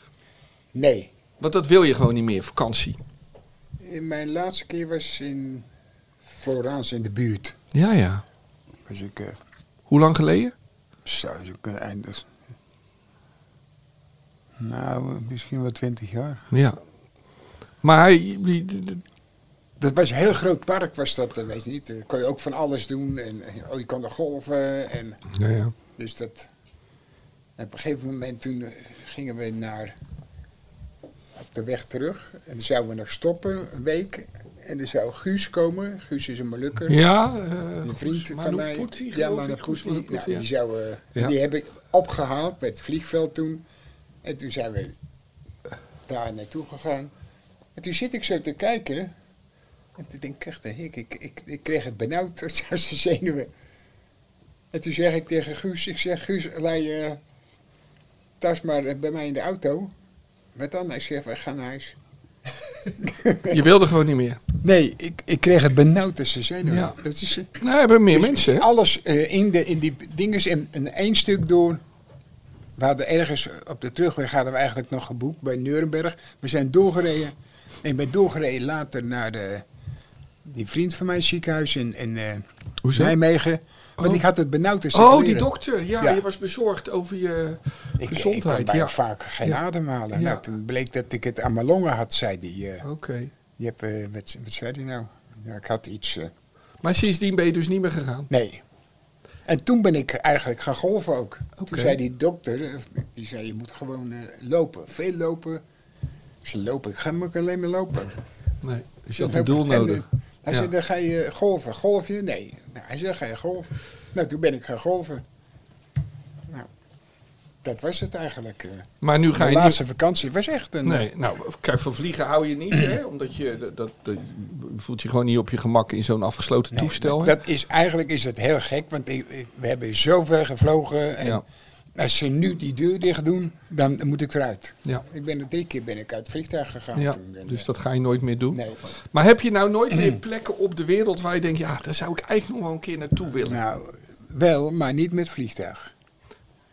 Nee. Want dat wil je gewoon niet meer, vakantie. Mijn laatste keer was in Florence in de buurt. Ja, ja. Was ik, eh, Hoe lang geleden? zou ik kunnen eindigen. Nou, misschien wel twintig jaar. Ja. Maar jullie- Dat was een heel groot park, was dat, eh, weet je niet. Daar kon je ook van alles doen. En eh, oh, je kon er golven. En, ja, ja. dus dat... En op een gegeven moment toen eh, gingen we naar... Op de weg terug. En dan zouden we nog stoppen, een week. En dan zou Guus komen. Guus is een Molukker. ja eh, Een Goes vriend van mij. Manoputi, ja, geloof ik. Goes Manaputi. Manoputi, Nou, ja. die, zou, eh, Ja. die heb ik opgehaald met het vliegveld toen. En toen zijn we daar naartoe gegaan. En toen zit ik zo te kijken. En toen denk ik echt, eh, ik, ik, ik, ik kreeg het benauwd als de zenuwen. En toen zeg ik tegen Guus, ik zeg, Guus, laat je eh, tas maar eh, bij mij in de auto. Wat dan? Hij zegt, we gaan naar huis. Je wilde gewoon niet meer. Nee, ik, ik kreeg het benauwd als de zenuwen. Ja. Dat is... eh, Nou, hebben meer Dus mensen, hè? Alles eh, in, de, in die dinges in, in één stuk door. We hadden ergens op de terugweg hadden we eigenlijk nog geboekt bij Nuremberg. We zijn doorgereden. En ik ben doorgereden later naar de, die vriend van mijn ziekenhuis in, in eh, Hoezo? Nijmegen. Want Oh. ik had het benauwd. als Oh, kleren. die dokter. Ja, Ja. je was bezorgd over je Ik, ik kon gezondheid. bijna ja. vaak geen Ja. ademhalen. Ja. Nou, toen bleek dat ik het aan mijn longen had, zei die. eh Oké. je hebt, eh, wat, wat zei die nou? Ja, ik had iets... eh, Maar sindsdien ben je dus niet meer gegaan. Nee. En toen ben ik eigenlijk gaan golven ook. Oké. Toen zei die dokter, eh, die zei je moet gewoon eh, lopen, veel lopen. Ik zei lopen, ik ga maar ook alleen maar lopen. Nee. Dus je had een Lopen. doel En, nodig. eh, hij Ja. zei dan ga je golven. Golf je? Nee. Nou, hij zei ga je golven. Nou toen ben ik gaan golven. Nou, dat was het eigenlijk. eh. Maar nu ga Mijn je niet... laatste vakantie was echt een... Nee, nou, kijk, van vliegen hou je niet, hè? Omdat je, dat, dat, dat- je voelt je gewoon niet op je gemak in zo'n afgesloten Nee, toestel. hè? Dat is, eigenlijk is het heel gek, want ik- ik- we hebben zoveel gevlogen. En Ja. als ze nu die deur dicht doen, dan moet ik eruit. ja, Ik ben er drie keer ben ik uit het vliegtuig gegaan. ja, toen. En, dus eh, dat ga je nooit meer doen. Nee. Maar heb je nou nooit meer plekken op de wereld waar je denkt, ja, daar zou ik eigenlijk nog wel een keer naartoe willen? Nou, wel, maar niet met vliegtuig.